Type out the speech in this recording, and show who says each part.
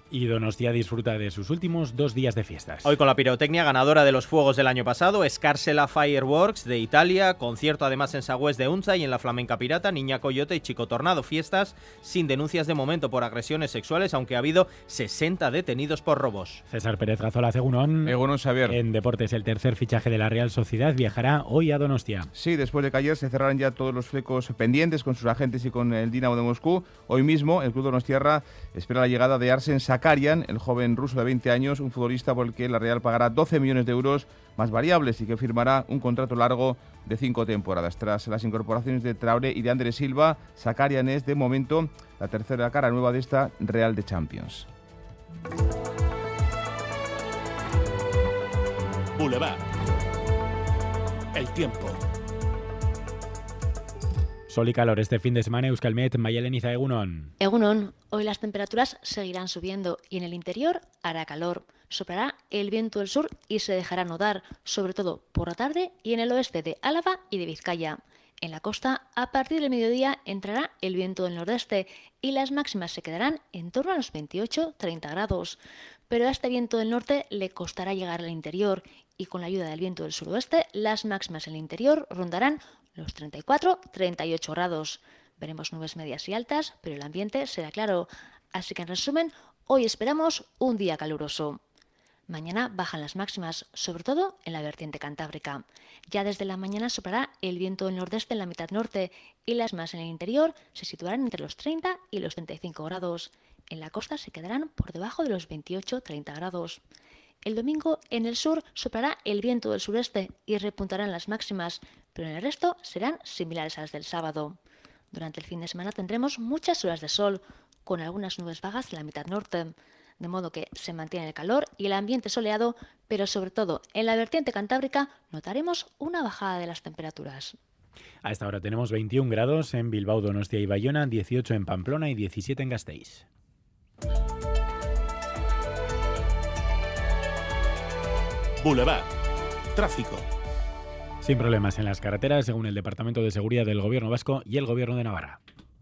Speaker 1: y Donostia disfruta de sus últimos dos días de fiestas.
Speaker 2: Hoy con la pirotecnia ganadora de los fuegos del año pasado, Scarsela Fireworks de Italia, concierto además en Sagüez de Unza y en la Flamenca Pirata, Niña Coyote y Chico Tornado, fiestas sin denuncias de momento por agresiones sexuales, aunque ha habido 60 detenidos por robos.
Speaker 1: César Pérez Gazola, Egunon.
Speaker 3: Egunon Xavier.
Speaker 1: En deportes, el tercer fichaje de la Real Sociedad viajará hoy a Donostia.
Speaker 3: Sí, después de que ayer se cerraran ya todos los flecos pendientes con sus agentes y con el Dinamo de Moscú, hoy mismo el club Donostiarra espera la llegada de Arsen Sakarian, el joven ruso de 20 años, un futbolista por el que la Real pagará 12 millones de euros más variables y que firmará un contrato largo de cinco temporadas. Tras las incorporaciones de Traoré y de Andrés Silva, Sakarian es de momento la tercera cara nueva de esta Real de Champions.
Speaker 4: Boulevard. El tiempo.
Speaker 1: Sol y calor este fin de semana, Euskalmet, Mayeleniza Egunon.
Speaker 5: Egunon, hoy las temperaturas seguirán subiendo y en el interior hará calor. Soplará el viento del sur y se dejará nodar, sobre todo por la tarde y en el oeste de Álava y de Vizcaya. En la costa, a partir del mediodía, entrará el viento del nordeste y las máximas se quedarán en torno a los 28-30 grados. Pero a este viento del norte le costará llegar al interior y con la ayuda del viento del suroeste, las máximas en el interior rondarán los 34-38 grados. Veremos nubes medias y altas, pero el ambiente será claro. Así que en resumen, hoy esperamos un día caluroso. Mañana bajan las máximas, sobre todo en la vertiente cantábrica. Ya desde la mañana soplará el viento del nordeste en la mitad norte y las más en el interior se situarán entre los 30 y los 35 grados. En la costa se quedarán por debajo de los 28-30 grados. El domingo en el sur soplará el viento del sureste y repuntarán las máximas, pero en el resto serán similares a las del sábado. Durante el fin de semana tendremos muchas horas de sol, con algunas nubes vagas en la mitad norte, de modo que se mantiene el calor y el ambiente soleado, pero sobre todo en la vertiente cantábrica notaremos una bajada de las temperaturas.
Speaker 1: A esta hora tenemos 21 grados en Bilbao, Donostia y Bayona, 18 en Pamplona y 17 en Gasteiz.
Speaker 4: Boulevard. Tráfico.
Speaker 1: Sin problemas en las carreteras, según el Departamento de Seguridad del Gobierno Vasco y el Gobierno de Navarra.